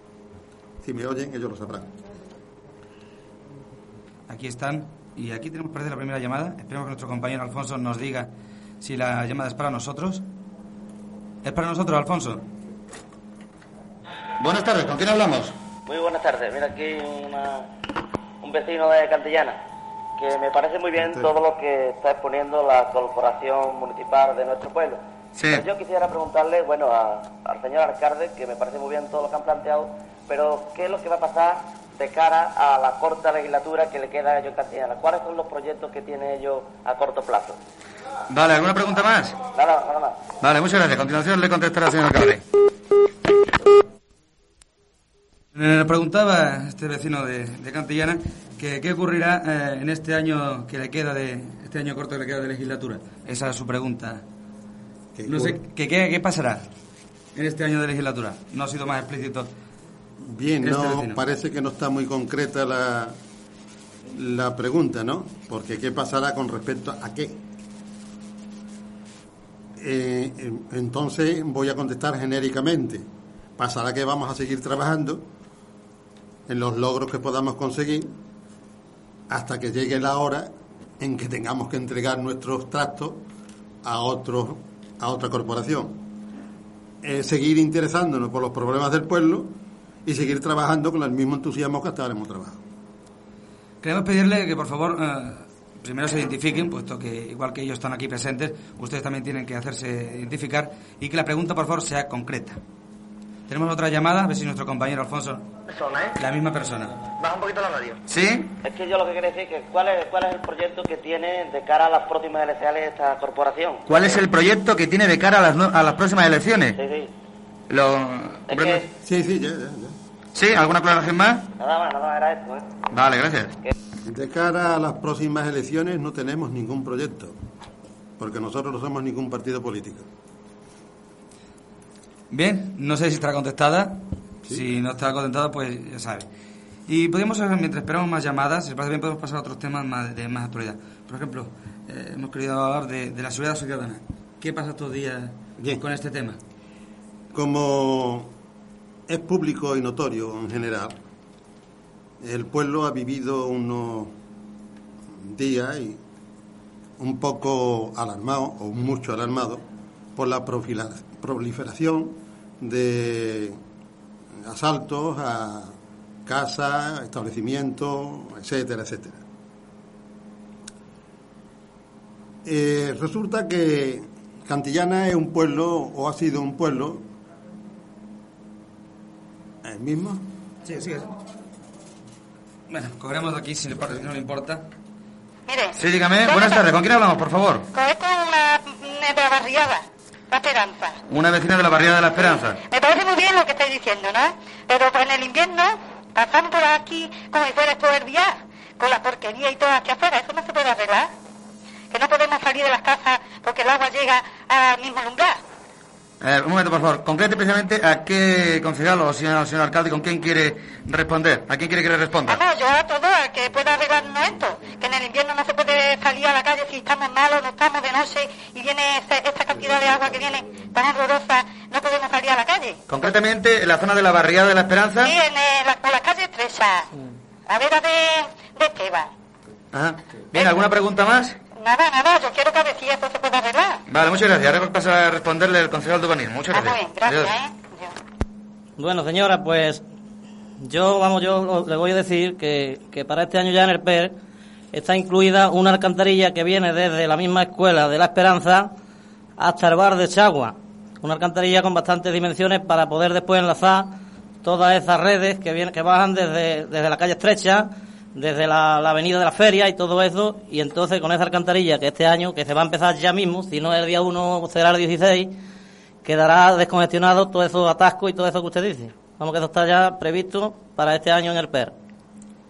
Si me oyen, ellos lo sabrán. Aquí están. Y aquí tenemos parece la primera llamada. Esperemos que nuestro compañero Alfonso nos diga si la llamada es para nosotros. ¿Es para nosotros, Alfonso? Buenas tardes, ¿con quién hablamos? Muy buenas tardes. Mira aquí una- un vecino de Cantillana que me parece muy bien todo lo que está exponiendo la corporación municipal de nuestro pueblo. Sí. Pero yo quisiera preguntarle, bueno, a- al señor alcalde, que me parece muy bien todo lo que han planteado, pero ¿qué es lo que va a pasar de cara a la corta legislatura que le queda a ellos en Cantillana? ¿Cuáles son los proyectos que tiene ellos a corto plazo? Vale, ¿alguna pregunta más? Nada, nada más. Vale, muchas gracias. A continuación le contestará al señor alcalde. Le preguntaba este vecino de, de Cantillana que qué ocurrirá eh, en este año que le queda de este año corto que le queda de legislatura. Esa es su pregunta. No sé, ¿qué, qué, qué pasará en este año de legislatura? No ha sido más explícito. Bien, este no, parece que no está muy concreta la, la pregunta, ¿no? Porque ¿qué pasará con respecto a qué? Eh, entonces voy a contestar genéricamente. Pasará que vamos a seguir trabajando en los logros que podamos conseguir hasta que llegue la hora en que tengamos que entregar nuestros tractos a otro, a otra corporación. Eh, seguir interesándonos por los problemas del pueblo y seguir trabajando con el mismo entusiasmo que hasta ahora hemos trabajado. Queremos pedirle que, por favor, eh, primero se identifiquen, puesto que, igual que ellos están aquí presentes, ustedes también tienen que hacerse identificar y que la pregunta, por favor, sea concreta. Tenemos otra llamada, a ver si nuestro compañero Alfonso, Persona, ¿eh? la misma persona. Baja un poquito la radio. ¿Sí? Es que yo lo que quiero decir es que ¿cuál es, cuál es el proyecto que tiene de cara a las próximas elecciones de esta corporación. ¿Cuál es el proyecto que tiene de cara a las, no- a las próximas elecciones? Sí, sí. Lo, Es que, Sí, sí, ya, ya, ya. ¿Sí? ¿Alguna aclaración más? nada más, nada más era esto, ¿eh? Vale, gracias. De cara a las próximas elecciones no tenemos ningún proyecto, porque nosotros no somos ningún partido político. Bien, no sé si estará contestada. Si no está contestada, pues ya sabe. Y podemos, mientras esperamos más llamadas, si parece bien, podemos pasar a otros temas más, de más actualidad. Por ejemplo, eh, hemos querido hablar de, de la seguridad ciudadana. ¿Qué pasa estos días Bien. con este tema? Como es público y notorio en general, el pueblo ha vivido unos días y un poco alarmado, o mucho alarmado, por la proliferación de asaltos a casas, establecimientos, etcétera, etcétera. Eh, resulta que Cantillana es un pueblo, o ha sido un pueblo, el mismo, Sí, sí. Bueno, cogeremos de aquí si le parece, si no le importa. Mire, Sí, dígame. Buenas tardes. ¿Con quién hablamos, por favor? conozco una, una barriada, la esperanza. Una vecina de la barriada de la Esperanza. Me parece muy bien lo que estáis diciendo, ¿no? Pero pues en el invierno pasamos por aquí como si fuera día, con la porquería y todo hacia afuera. Eso no se puede arreglar. Que no podemos salir de las casas porque el agua llega al mismo lugar. Eh, un momento, por favor. Concrete precisamente a qué concejal o señor, señor alcalde, con quién quiere responder. ¿A quién quiere que le responda? Vamos, yo a todo, a que pueda arreglarnos esto. Que en el invierno no se puede salir a la calle si estamos malos, no estamos de noche y viene esta, esta cantidad de agua que viene tan horrorosa, no podemos salir a la calle. Concretamente, en la zona de la barriada de la Esperanza. Sí, en la, por las calles estrechas. A ver, a de, de Esteban. Ajá. Bien, ¿alguna pregunta más? Nada, nada, yo quiero que a ver si esto se puede arreglar. Vale, muchas gracias. Ahora pasa a responderle el concejal de urbanismo. Muchas Ah, gracias. bien, gracias, Adiós. ¿eh? Bueno, señora, pues yo, vamos, yo le voy a decir que, que para este año ya en el PER está incluida una alcantarilla que viene desde la misma escuela de La Esperanza hasta el bar de Chagua. Una alcantarilla con bastantes dimensiones para poder después enlazar todas esas redes que, vienen, que bajan desde, desde la calle estrecha, desde la, la avenida de la feria y todo eso. Y entonces con esa alcantarilla que este año, que se va a empezar ya mismo, si no el día 1 será el 16, quedará descongestionado todo esos atascos y todo eso que usted dice. Vamos que eso está ya previsto para este año en el PER.